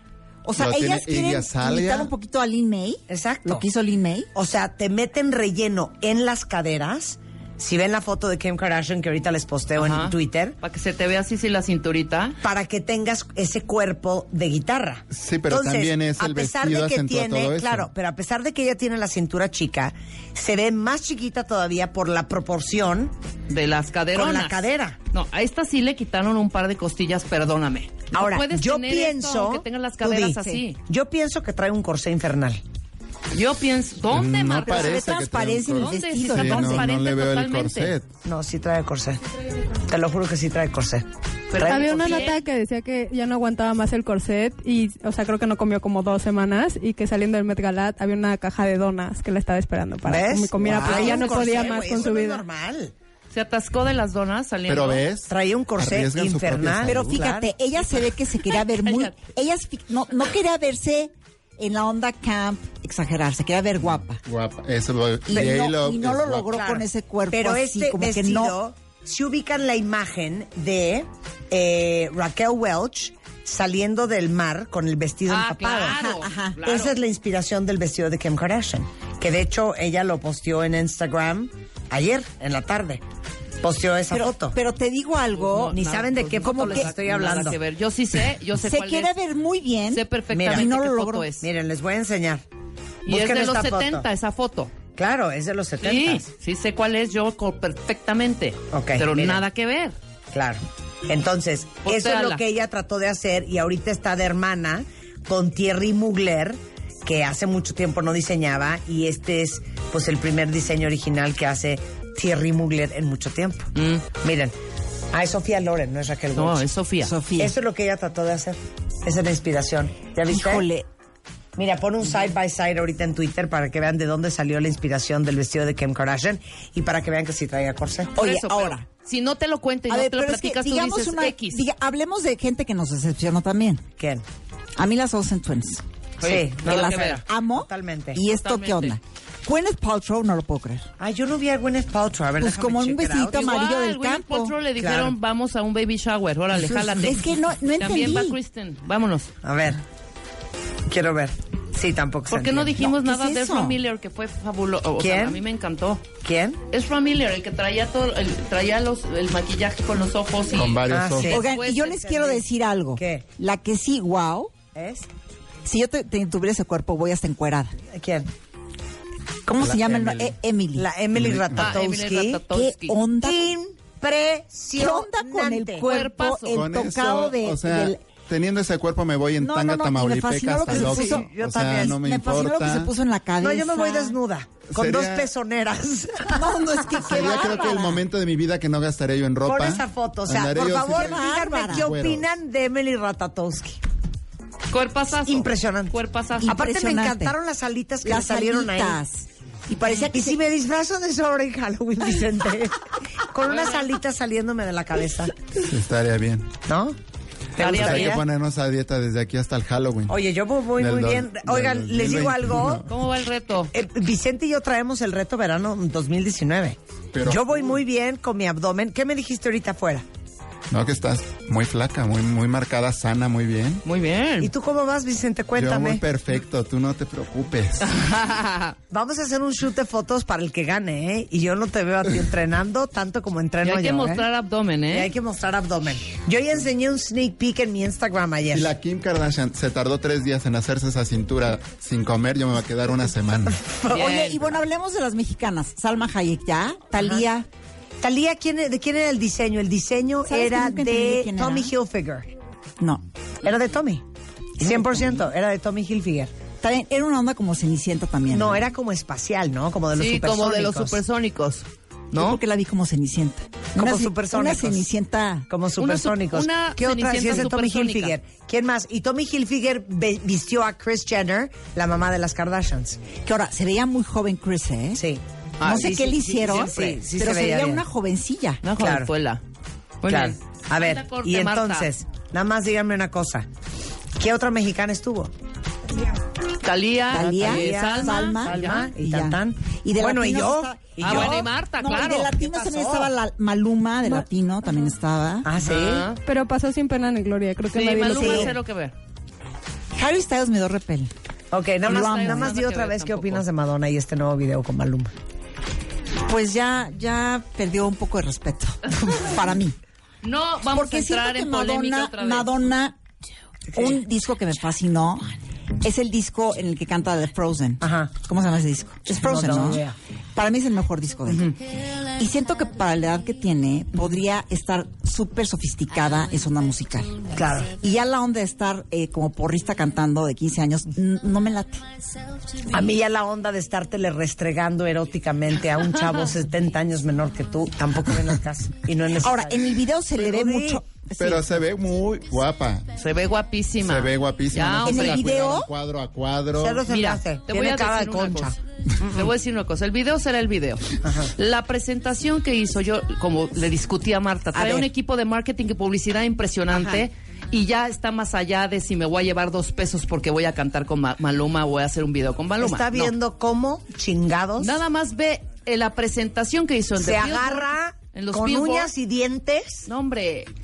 O sea, Lo tiene ellas Iggy quieren Azalea. imitar un poquito a Lin May. Exacto. Lo que hizo Lin May. O sea, te meten relleno en las caderas. Si ven la foto de Kim Kardashian que ahorita les posteo en Ajá. Twitter, Para que se te vea así, sí, la cinturita. para que tengas ese cuerpo de guitarra. Sí, pero también es el a pesar vestido de que acentúa tiene, todo eso. claro, pero a pesar de que ella tiene la cintura chica, se ve más chiquita todavía por la proporción. De las caderas. Con la cadera. No, a esta sí le quitaron un par de costillas, perdóname. No Ahora, puedes yo tener esto, pienso aunque tengas las Tú caderas di, así. Yo pienso que trae un corsé infernal. Yo pienso, ¿dónde, No Marta? Se ve parece. que trae un transparencia en el corset. vestido. ¿Dónde? Sí, no, Está entonces. no le transparente veo el totalmente. corset. No, sí trae corsé. Te lo juro que sí trae corsé. Pero Trae- Había ¿por una qué? nota que decía que ya no aguantaba más el corset y, o sea, creo que no comió como dos semanas y que saliendo del Met Gala había una caja de donas que la estaba esperando para ¿Ves? que me comiera Guau, porque ya un no podía corsé, más güey, con eso su no es vida. normal. Se atascó de las donas saliendo. Pero ves, Traía un corsé arriesgan su propia infernal. salud. Pero fíjate, ella se ve que se quería ver muy... Ella se fi- no, no quería verse en la onda camp, exagerar, se quería ver guapa. guapa, eso lo- Y, no, J-Lo y no es lo guapa. logró con ese cuerpo Pero así, este como vestido, que no... si ubican la imagen de eh, Raquel Welch saliendo del mar con el vestido Ah, empapado. claro, claro. Esa es la inspiración del vestido de Kim Kardashian, que de hecho ella lo posteó en Instagram ayer en la tarde. Posteó esa Pero, foto. pero te digo algo, Ni saben de qué como foto les estoy hablando. que ver. Yo sí sé, yo sé se cuál quiere es. ver muy bien. Sé Mira, perfectamente y no qué lo foto logró. es. Pues, Miren, les voy a enseñar. y es Busquen de los esta foto. 70 esa foto. Claro, es de los 70. Sí, sí sé cuál es yo co- perfectamente. Ok, pero mira. nada que ver. Claro. Entonces, eso es Postéala. lo que ella trató de hacer y ahorita está de hermana con Thierry Mugler, que hace mucho tiempo no diseñaba y este es pues el primer diseño original que hace Thierry Mugler en mucho tiempo. Mm, Miren, ah, es Sofía Loren, no es Raquel No, Welch. es Sofía. Sofía. Eso es lo que ella trató de hacer. Esa es la inspiración. ¿Ya viste? Híjole, Mira, pon un side by side ahorita en Twitter para que vean de dónde salió la inspiración del vestido de Kim Kardashian y para que vean que sí traía corset. Por Oye, eso, pero ahora. Si no te lo cuento y A no ver, te lo pero es que platicas, tú digamos dices una. X. diga- hablemos de gente que nos decepcionó también. ¿Quién? A mí las Olsen Twins. Sí, Oye, que Que nada las que ver. amo. Totalmente. ¿Y esto Totalmente. qué onda? Gwyneth Paltrow no lo puedo creer. Ay, yo no vi a Gwyneth Paltrow. A ver, Pues déjame como un checar besito out. Igual, amarillo del Gwyneth campo. Paltrow le dijeron, Claro. vamos a un baby shower, órale, Es- jálate. es que no- no También va entendí. Kristen, vámonos. A ver. Quiero ver. Sí, tampoco ¿Por se qué no entiende. dijimos No, ¿qué nada es de eso? Ezra Miller, que fue fabuloso? O ¿Quién? sea, a mí me encantó. ¿Quién? Ezra Miller, el que traía todo, el, traía los, el maquillaje con los ojos y... Con varios Ah, sí. ojos. Oigan, Después y yo les entendí. quiero decir algo. ¿Qué? La que sí, wow. ¿Es? Si yo te, te- tuviera ese cuerpo, voy hasta encuerada. ¿Quién? ¿Cómo La se llama? el no- Emily. eh, Emily. La Emily Ah, Emily Ratatowski. ¿Qué Ratatowski. onda? Impresionante. ¿Qué onda con el cuerpo, Cuerpazo. el Con tocado eso, de, o sea, del- teniendo ese cuerpo me voy en No, tanga no, no, y me tamaulipeca fascinó lo que hasta se Loxi. puso. Yo o sea, también. no me, fascinó lo que importa. se puso en la cabeza. No, yo me voy desnuda. Con Sería- dos pezoneras. No, no, es que qué Sería creo que el bárbara. momento de mi vida que no gastaré yo en ropa. Con esa foto. O sea, Andaré por yo favor, siempre díganme bárbara. qué Güeros. opinan de Emily Ratatowski. Cuerpazazo. Impresionante. Ah, Cuerpazazo. Aparte me Impresionante. encantaron las alitas que le Las salieron ahí. alitas. Y parecía que Y si sí. me disfrazo de eso ahora en Halloween, Vicente. con unas alitas saliéndome de la cabeza. Estaría bien. ¿No? ¿Te Pues Estaría hay bien. que ponernos a dieta desde aquí hasta el Halloween. Oye, yo voy voy Del muy dos- bien. del Oigan, les digo 2021. algo. ¿Cómo va el reto? Eh, Vicente y yo traemos el reto verano 2019. Pero- yo voy muy bien con mi abdomen. ¿Qué me dijiste ahorita afuera? No, que estás muy flaca, muy, muy marcada, sana, muy bien. Muy bien. ¿Y tú cómo vas, Vicente? Yo Cuéntame. muy perfecto, tú no te preocupes. Vamos a hacer un shoot de fotos para el que gane, ¿eh? Y yo no te veo a ti entrenando tanto como Y entreno hay yo. que ¿eh? mostrar abdomen, Y hay ¿eh? que mostrar abdomen. Yo ya enseñé un sneak peek en mi Instagram ayer. Y la Kim Kardashian se tardó tres días en hacerse esa cintura sin comer, yo me voy a quedar una semana. Bien. Oye, y bueno, hablemos de las mexicanas. Salma Hayek, ¿ya? Talía. Talía, ¿quién, e- ¿de quién era el diseño? El diseño ¿Sabes que era nunca entendí de quién era? Tommy Hilfiger. No. Era de Tommy. 100% era de Tommy Hilfiger. También era una onda como Cenicienta también. No, era como espacial, ¿no? Como de los sí, como de los supersónicos. supersónicos. Yo ¿No? creo que la vi como Cenicienta. Como Una ce- supersónicos. Una Cenicienta. Como supersónicos. una ¿Qué otra? Si Cenicienta es de Tommy supersónica. Hilfiger. ¿Quién más? Y Tommy Hilfiger ve- vistió a Chris Jenner, la mamá de las Kardashians. Que ahora, se veía muy joven Chris, ¿eh? Sí. Ah, no sé sí, qué sí, le sí, sí, hicieron, siempre. Sí, sí pero se se, veía veía bien. una jovencilla. Una Claro. jovenzuela. Muy Claro. bien. A ver, Anda, corte, y Marta. entonces, nada más díganme una cosa. ¿Qué otra mexicana estuvo? Talía, Ah, Talía, eh, Salma, Salma, Alma Salma. y ya. Tantán. Y de bueno, y latinos yo. estaba- y Ah, yo. bueno, y Marta, No, claro. y de latino también pasó? estaba la- Maluma, de latino también estaba. Ah, sí. Ah. Pero pasó sin pena ni gloria. Creo que Sí, nadie lo Maluma pudo. cero que ver. Harry Styles me dio repel. Ok, nada Lo más, amo. nada más di Nada que otra ver vez qué tampoco. opinas de Madonna y este nuevo video con Maluma. Pues ya, ya perdió un poco de respeto para mí. No, vamos Porque a siento entrar que en polémica Madonna, otra vez. Madonna, un disco que me fascinó es el disco en el que canta de Frozen. Ajá. ¿Cómo se llama ese disco? Es No Frozen, tengo ¿no? idea. Para mí es el mejor disco de ella. Y siento que para la edad que tiene, podría estar súper sofisticada en su onda musical. Claro. Y ya la onda de estar eh, como porrista cantando de 15 años, n- no me late. A mí ya la onda de estártele restregando eróticamente a un chavo 70 años menor que tú, tampoco ven al caso. Y no es necesario. Ahora, en el video se le Pero ve di. mucho. sí. Pero se ve muy guapa. Se ve guapísima. Se ve guapísima. Ya, no ¿En se hombre. el la video? cuidaron Cuadro a cuadro. Cero se me Mira, hace. te Tiene voy a cara decir de una concha. cosa. Te voy a decir una cosa. El video será el video. La presentación que hizo yo, como le discutí a Marta, trae ver. un equipo de marketing y publicidad impresionante. Y ya está más allá de si me voy a llevar dos pesos porque voy a cantar con Ma- Maluma o voy a hacer un video con Maluma. Está No. viendo cómo chingados Nada más ve eh, la presentación que hizo. en se The Billboard, agarra en los con Billboard. uñas y dientes No, hombre.